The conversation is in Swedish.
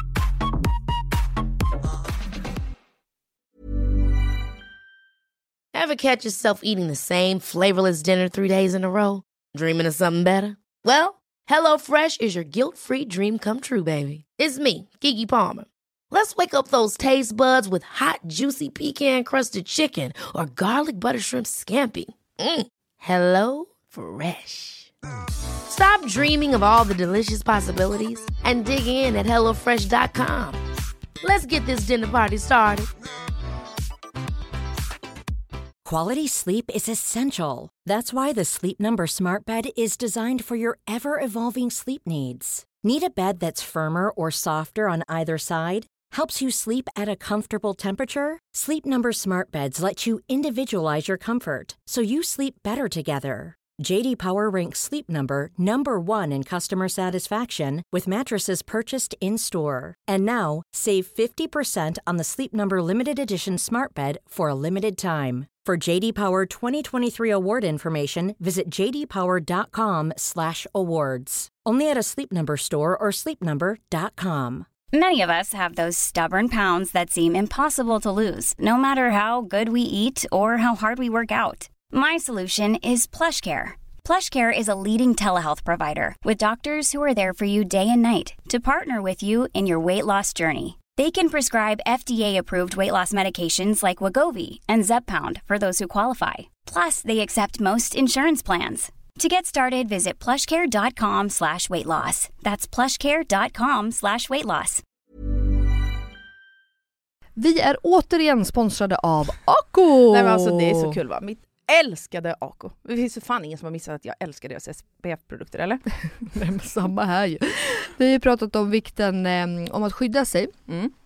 Ever catch yourself eating the same flavorless dinner three days in a row? Dreaming of something better? Well, HelloFresh is your guilt free dream come true, baby. It's me, Kiki Palmer. Let's wake up those taste buds with hot, juicy pecan crusted chicken or garlic butter shrimp scampi. Mm. Hello Fresh. Stop dreaming of all the delicious possibilities and dig in at HelloFresh.com. Let's get this dinner party started. Quality sleep is essential. That's why the Sleep Number Smart Bed is designed for your ever evolving sleep needs. Need a bed that's firmer or softer on either side? Helps you sleep at a comfortable temperature? Sleep Number Smart Beds let you individualize your comfort so you sleep better together. JD Power ranks Sleep Number number 1 in customer satisfaction with mattresses purchased in-store. And now, save 50% on the Sleep Number limited edition Smart Bed for a limited time. For JD Power 2023 award information, visit jdpower.com/awards. Only at a Sleep Number store or sleepnumber.com. Many of us have those stubborn pounds that seem impossible to lose, no matter how good we eat or how hard we work out. My solution is PlushCare. PlushCare is a leading telehealth provider with doctors who are there for you day and night to partner with you in your weight loss journey. They can prescribe FDA-approved weight loss medications like Wagovi and Zepbound for those who qualify. Plus, they accept most insurance plans. To get started, visit plushcare.com slash weight loss. That's plushcare.com slash weight loss. Vi är återigen sponsrade av Ako! Nej men alltså det är så kul va. Mitt älskade Ako. Det finns ju fan ingen som har missat att jag älskar deras SPF-produkter eller? Nej, men samma här ju. Vi har ju pratat om vikten eh, om att skydda sig. Mm.